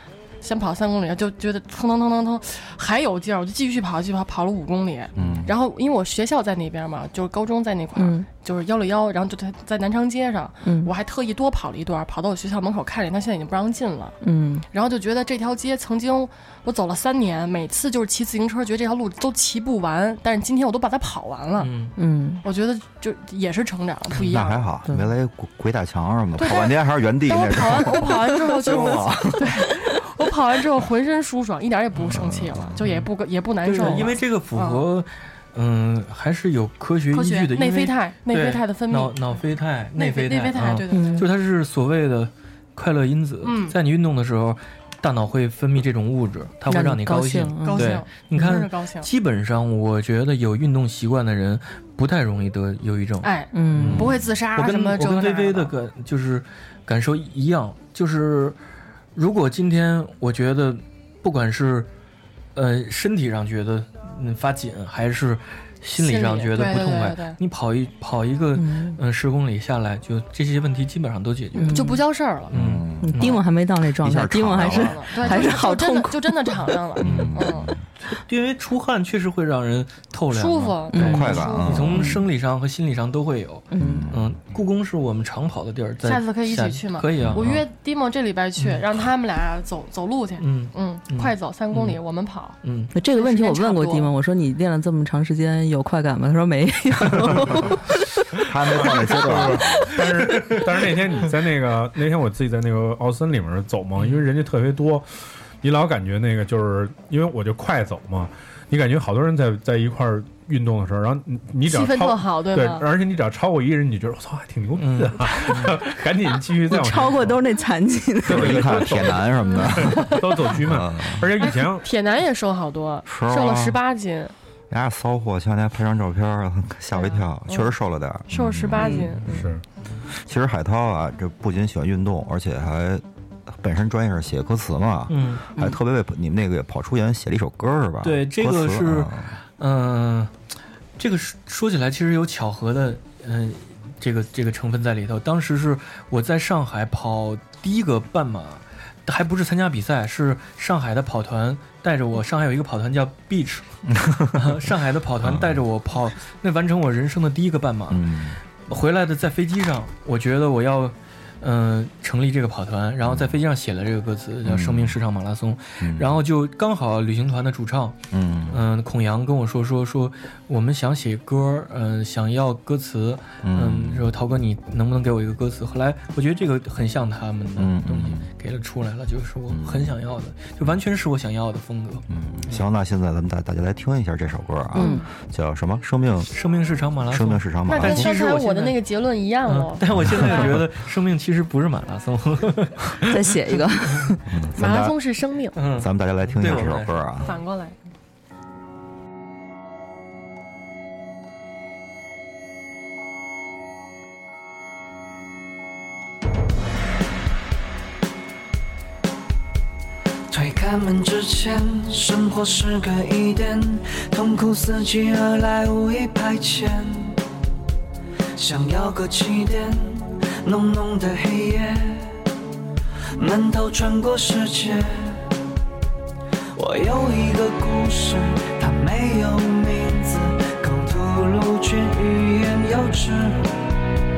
先跑三公里，就觉得腾腾腾腾腾还有劲儿，我就继续跑，继续跑，跑了五公里，嗯，然后因为我学校在那边嘛，就是高中在那块儿，嗯就是幺六幺，然后就在在南昌街上，嗯我还特意多跑了一段，跑到我学校门口看见，他现在已经不让进了。嗯然后就觉得这条街曾经我走了三年，每次就是骑自行车，觉得这条路都骑不完，但是今天我都把它跑完了。嗯，我觉得就也是成长不一那样。还好，没来鬼鬼打墙什么的，对跑半天还是原地但那我种跑。完，我跑完之后 就凶啊对， 我跑完之后浑身舒爽，一点也不生气了，就也不也不嗯难对受的了，因为这个符合，嗯，还是有科学啊科依学据的。因为内啡肽内对啡肽的分泌脑脑啡肽、内啡啡内啡肽肽，对对对嗯就它是所谓的快乐因子嗯。在你运动的时候，大脑会分泌这种物质，它会让让你你高兴兴嗯。高对兴，你真看是高兴，基本上我觉得有运动习惯的人不太容易得忧郁症。哎，嗯不会自杀我跟什么我这跟那微微的感就是感受一样，就是如果今天我觉得不管是呃身体上觉得嗯发紧，还是心理上觉得不痛快，心理对对对对你跑一跑一个嗯十、0公里下来，就这些问题基本上都解决了。就不叫事儿了。嗯，嗯丁文还没到那状一下态，丁文还是敞亮了对，还是就好就真痛的苦，就真的敞亮了。嗯嗯嗯 因为出汗确实会让人透凉嘛，舒服对嗯快感啊你从生理上和心理上都会有。嗯故宫是我们常跑的地儿，在下次可以一起去嘛？可以啊，我约 Dimo 这礼拜去，让他们俩走走路去。嗯嗯，快走三公里，我们跑。嗯，这个问题我问过时间差不多迪蒙，我说你练了这么长时间有快感吗？他说没有。他还没到那阶段。但是但是那天你在那个 那天我自己在那个奥森里面走嘛，因为人家特别多，你老感觉那个就是因为我就快走嘛，你感觉好多人在在一块儿运动的时候，然后你你只要气氛超特好对对吧而且你只要超过一个人，你觉得我操还挺牛逼嗯的，赶紧继续再往前超过都是那残疾的。对一看铁男什么的，都走局啊嘛。而且以前哎铁男也瘦好多，是吗瘦啊了十八斤，人家骚货，前两天拍张照片儿，吓我一跳，啊确实瘦了点儿。瘦了十八斤。嗯嗯是，其实海涛啊，这不仅喜欢运动，而且还本身专业是写歌词嘛， 嗯还特别为你们那个跑出演写了一首歌是吧？对，这歌个词是啊，嗯、这个是说起来其实有巧合的，嗯、这个这个成分在里头。当时是我在上海跑第一个半马，还不是参加比赛，是上海的跑团带着我。上海有一个跑团叫 Beach，上海的跑团带着我跑，那完成我人生的第一个半马。嗯回来的在飞机上，我觉得我要，嗯、成立这个跑团，然后在飞机上写了这个歌词，叫“生命是场马拉松”，然后就刚好旅行团的主唱，嗯嗯、孔阳跟我说说说，我们想写歌，嗯、想要歌词，嗯、说涛哥你能不能给我一个歌词？后来我觉得这个很像他们的嗯东西，给了出来了，就是我很想要的，就完全是我想要的风格。嗯行，那现在咱们大大家来听一下这首歌啊，嗯叫什么？生命，生命是场马拉松生命是场马那拉跟松刚。才我现在我的那个结论一样哦嗯喽，。但我现在觉得生命其实不是马拉 松，再写一个，马拉松是生命，嗯咱们大家来听一下这首歌啊。反过来。推开门之前，生活是个疑点，痛苦伺机而来，无意排遣。想要个起点，浓浓的黑夜，闷头穿过世界。我有一个故事，它没有名字，口吐露却欲言又止，